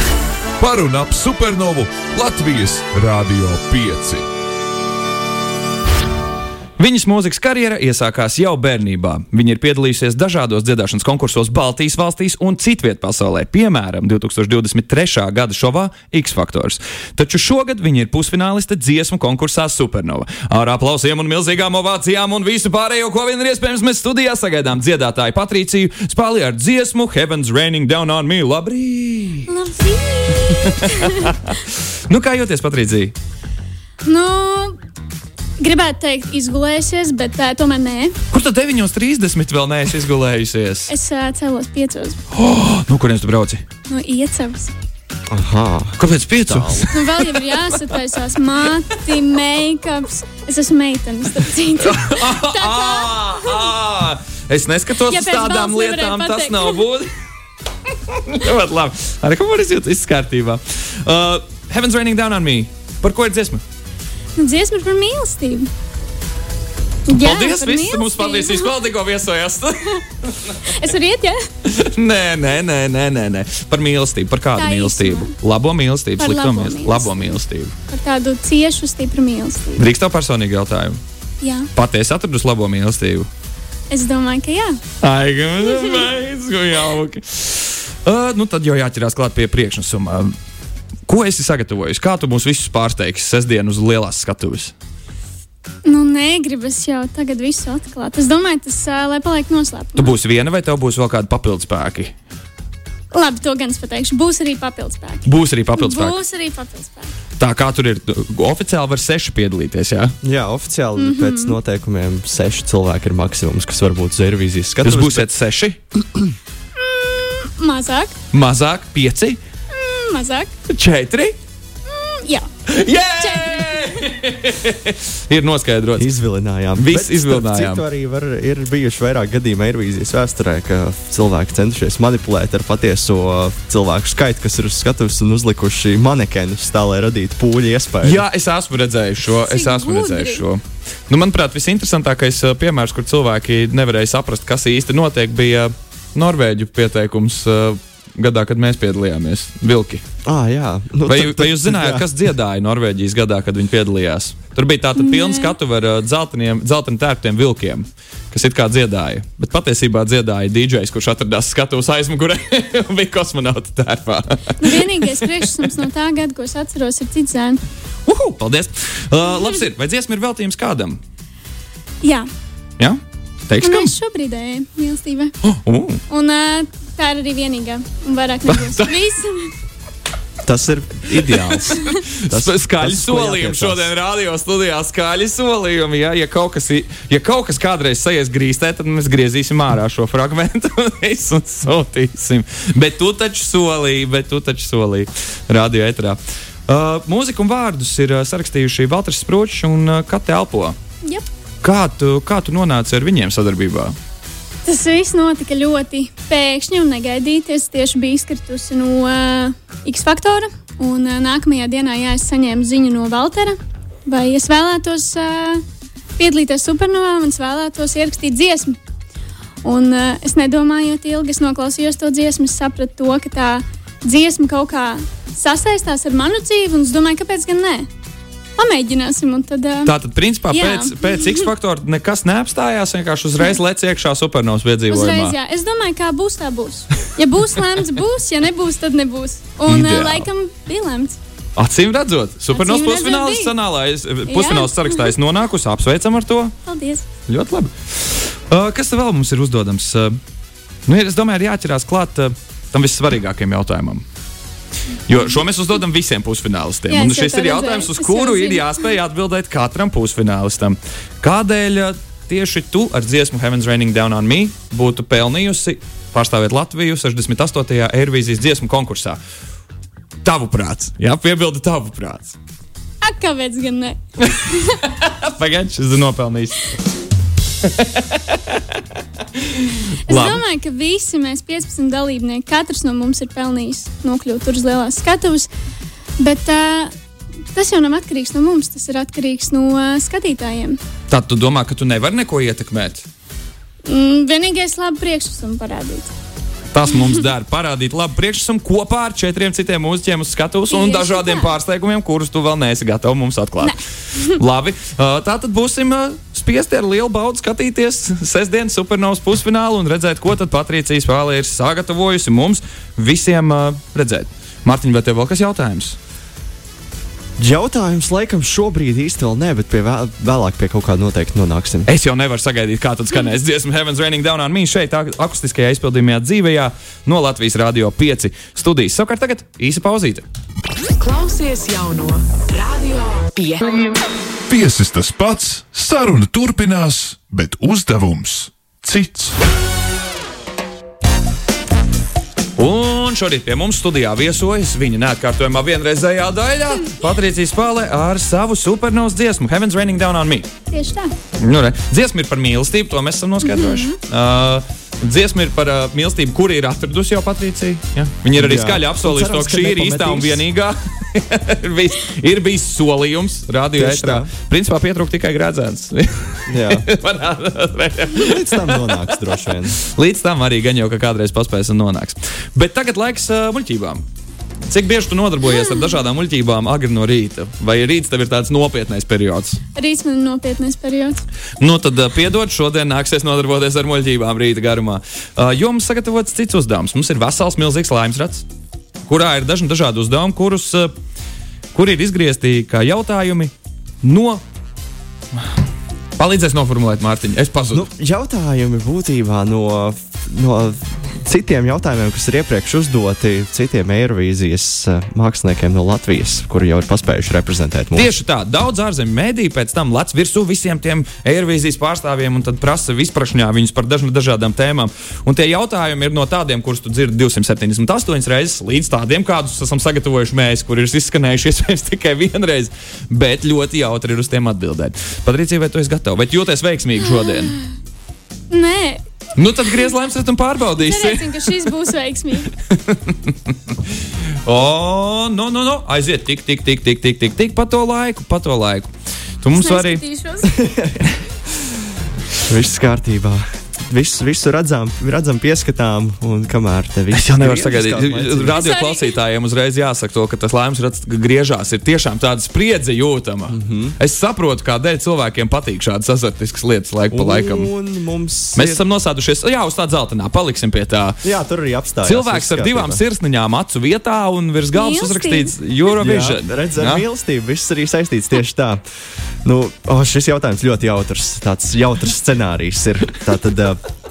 Par un ap supernovu Latvijas Rādio 5. Viņas mūzikas karjera iesākās jau bērnībā. Viņa ir piedalījusies dažādos dziedāšanas konkursos Baltijas valstīs un citviet pasaulē, piemēram, 2023. gada šovā X Factors. Taču šogad viņa ir pusfināliste dziesmu konkursā Supernova. Ar aplausiem un milzīgām ovācijām un visu pārējo, ko vien ir iespējams, mēs studijā sagaidām dziedātāju Patriciju spēlē ar dziesmu Heaven's Raining Down on Me. Labrīt! Labrīt! Nu, kā jūties, Patricija? nu, gribētu teikt, izgulējusies, bet uh, tomēr nē. Kur tad 9.30 vēl neesi izgulējusies? Es uh, cēlos piecos Nu, kurienes tu brauci? no iecavas. Aha, Kāpēc piecos? Nu, vēl jau ir jāsataisās mati, make-ups. Es esmu meitene, starp citu. Ah, ah, es neskatos Ja uz tādām lietām, tas pateikt. nav būtiski. Ļoti labi. Ar ko var izjūt? Viss kārtībā. Uh, Heaven's Raining Down on Me. Par ko ir dziesma? Nu, Dziesma par mīlestību. Jā, Paldies! Viss mums vēl tikko viesojās. Es varu iet, jā? nē, nē, nē, nē, nē, nē. Par mīlestību. Par kādu Taisnība. mīlestību? Labo mīlestību, slikto labo mīlestību. Labo mīlestību. Par tādu ciešu, stipru mīlestību. Drīkst tev personīgi jautājumu? Jā, Patiesi atradusi labo mīlestību. es domāju, ka jā. Ai, kāpēc? Ko jauki. Uh, nu, tad jau jāķerās klāt pie priekšnesuma. Ko esi sagatavojis? Kā tu mūs visus pārsteigsi sestdien uz lielās skatuves? Nu, negribas jau tagad visu atklāt. Es domāju, tas, uh, lai paliek Tu noslēpums. būsi viena vai tev būs vēl kādi papildus spēki? Labi, to gan es pateikšu. Būs arī papildus spēki. Būs arī papildus spēki. Būs arī papildus spēki. Tā kā tur ir oficiāli var seši piedalīties. Jā? jā, oficiāli mm. -hmm. pēc noteikumiem seši cilvēki ir maksimums, kas var būt uz Eirovīzijas Jūs skatuves. būsiet seši, Mazāk, mazāk, pieci, mm, mazāk. četri. Mm, Jā, ir noskaidrots. Izvilinājām. Viss izvilinājām. citu, arī var, ir bijuši vairāk gadījumi Eirovīzijas vēsturē, ka cilvēki centušies manipulēt ar patieso cilvēku skaitu, kas ir uz skatuves un uzlikuši manekenus tā, lai radītu pūļu iespēju. Jā, es esmu redzējis šo. Es esmu redzējis šo. Nu, manuprāt, visinteresantākais uh, piemērs, kur cilvēki nevarēja saprast, kas īsti notiek, bija Norvēģu pieteikums uh, gadā, kad mēs piedalījāmies. Vilki. Ah, jā. Nu, Vai, tad- vai jūs zinājāt, jā. kas dziedāja Norvēģijas gadā, kad viņi piedalījās? Tur bija tāda pilna skatuve ar uh, dzelteniem, dzelteniem tērptiem vilkiem, kas it kā dziedāja. Bet patiesībā dziedāja DJs, kurš atradās skatuves aizmugurē un bija kosmonauta tērpā. nu, vienīgais priekšstats no tā gada, ko es atceros, ir cits zēns. Uhu, paldies! Uh, labs ir, vai dziesma ir veltījums kādam? Jā, Jā? Teiks, un kam? mēs šobrīd ejam mīlestībai. Uh, Un uh, tā ir arī vienīgā. Un vairāk nebūs. Viss. Tas ir ideāls. Tas ir solījumi jātiecās. šodien, radio studijā. Skaļi solījumi. Ja, ja, kaut kas, ja kaut kas kādreiz sajies grīstē, tad mēs griezīsim ārā šo fragment un visu sūtīsim. Bet tu taču solīji, bet tu taču solīji radio etrā. Uh, mūziku un vārdus ir uh, sarakstījuši Valters Sprūčs un uh, Kate Elpo. Jep. Kā tu, kā tu nonāci ar viņiem sadarbībā? Tas viss notika ļoti pēkšņi un negaidīti. Es tieši biju izkritusi no uh, X faktora. Un uh, nākamajā dienā, jā, es saņēmu ziņu no Valtera, vai es vēlētos uh, piedalīties supernovā un es vēlētos ierakstīt dziesmu. Un uh, es nedomājot ilgi, es noklausījos to dziesmu, es sapratu to, ka tā dziesma kaut kā sasaistās ar manu dzīvi, un es domāju, kāpēc gan ne? Pamēģināsim, un tad. Uh, Tātad, principā, Jā. pēc, pēc X faktora nekas neapstājās. Vienkārši uzreiz lec iekšā supernovas piedzīvojumā. Uzreiz, jā. Es domāju, kā būs, tā būs. Ja būs lemts, būs, ja nebūs, tad nebūs. Un uh, Ideāli. laikam bija lemts. Acīm redzot, supernovas pusfināls sanālais, pusfināls sarakstā es nonākusi, apsveicam ar to. Paldies! Ļoti labi. Uh, kas vēl mums ir uzdodams? Uh, nu, es domāju, ir jāķerās klāt uh, tam vissvarīgākajam jautājumam. Jo šo mēs uzdodam visiem pusfinālistiem. Jā, un šis ir jautājums, uz kuru ir jāspēj atbildēt katram pusfinālistam. Kādēļ uh, tieši tu ar dziesmu Heaven's Raining Down on Me būtu pelnījusi pārstāvēt Latviju 68. Eirovīzijas dziesmu konkursā? Tavuprāt, jā, piebildi tavuprāt. Ak, kāpēc gan ne? Pagaidzi, šis ir nopelnījis. Es domāju, ka visi mēs 15 dalībnieki, katrs no mums ir pelnījis nokļūt tur uz lielās skatuves. Bet uh, tas jau nav atkarīgs no mums, tas ir atkarīgs no uh, skatītājiem. Tad tu domā, ka tu nevari neko ietekmēt? Mm, vienīgais labi priekšstats parādīt. Tas mums dara parādīt labu priekšstatu kopā ar četriem citiem mūziķiem uz skatuves un dažādiem pārsteigumiem, kurus tu vēl neesi gatavs mums atklāt. Labi, uh, tā tad būsim spiesti ar lielu baudu skatīties sestdienas supernovas pusfinālu un redzēt, ko tad Patricija Spāle ir sagatavojusi mums visiem uh, redzēt. Mārtiņ, vai tev vēl kas jautājums? Jautājums laikam šobrīd īsti vēl nē, bet pie vēl, vēlāk pie kaut kā noteikti nonāksim. Es jau nevaru sagaidīt, kā tad skanēs dziesma Heaven's Raining Down on Me šeit, ak- akustiskajā izpildījumā dzīvējā no Latvijas Rādio 5 studijas. Savukārt tagad īsa pauzīte. Klausies jauno Radio 5. Viesis tas pats, saruna turpinās, bet uzdevums cits. Un šorīt pie mums studijā viesojas viņa neatkārtojamā vienreizējā daļā Patricija Spāle ar savu supernovas dziesmu Heaven's Raining Down on Me. Tieši tā. Nu, re, dziesma ir par mīlestību, to mēs esam noskaidrojuši. Mm -hmm. uh, dziesma ir par uh, mīlestību, kur ir atradusi jau Patricija. Ja? Viņa ir arī Jā. skaļi apsolījusi to, ka šī ir īstā un vienīgā. ir, bijis, ir bijis solījums, radio ētrā. Principā pietrūka tikai grēdzēns. Jā, līdz tam nonāks droši vien. Līdz tam arī gan jau, ka kādreiz paspēs un nonāks. Bet tagad laiks uh, muļķībām. Cik bieži tu nodarbojies ar dažādām muļķībām agri no rīta? Vai rīts tev ir tāds nopietnais periods? Rīts man ir nopietnais periods. Nu, tad piedod, šodien nāksies nodarboties ar muļķībām rīta garumā. Jo mums sagatavots cits uzdevums. Mums ir vesels, milzīgs laimes rats, kurā ir dažni dažādi uzdevumi, kurus, kuri ir izgriezti kā jautājumi no. Palīdzēs noformulēt, Mārtiņ, es pazudu. Nu, jautājumi būtībā no, no citiem jautājumiem, kas ir iepriekš uzdoti citiem Eirovīzijas eh, māksliniekiem no Latvijas, kuri jau ir paspējuši reprezentēt mūsu Tieši tā, daudz ārzemju mēdīju pēc tam lec virsū visiem tiem Eirovīzijas pārstāvjiem un tad prasa visprašņā viņus par dažna, dažādām tēmām. Un tie jautājumi ir no tādiem, kurus tu dzirdi 278 reizes, līdz tādiem, kādus esam sagatavojuši mēs, kur ir izskanējuši iespējams tikai vienreiz, bet ļoti jautri ir uz tiem atbildēt. Patricija, vai tu esi gatava? Vai tu jūties veiksmīgi šodien? Nē, Nu tad griez laimes un pārbaudīsi. cerēsim, ka šis būs veiksmīgs. O, no, no, no, aiziet tik, tik, tik, tik, tik, tik, tik pa to laiku, pa to laiku. Tu mums. Neskatīšos. Viss kārtībā. Visu, visu redzam, redzam, pieskatām, un kamēr te viss Es jau nevaru sagaidīt. Radio Es klausītājiem uzreiz jāsaka, to, ka tas laimes rats griežās. Ir tiešām tāda spriedze jūtama. Mm Mhm. -hmm. Es saprotu, kādēļ cilvēkiem patīk šādas azartiskas lietas laika pa laikam. Mēs ir- esam nosēdušies, jā, uz tāda zeltainā, paliksim pie tā. Jā, tur arī apstājās. Cilvēks ar divām sirsniņām acu vietā un virs galvas Mīlestība. uzrakstīts Eurovision. Jā, redz, ar Jā? mīlestību viss arī saistīts tieši tā. Nu, oh, šis jautājums ļoti jautrs. Tāds jautrs scenārijs ir. Tātad, uh,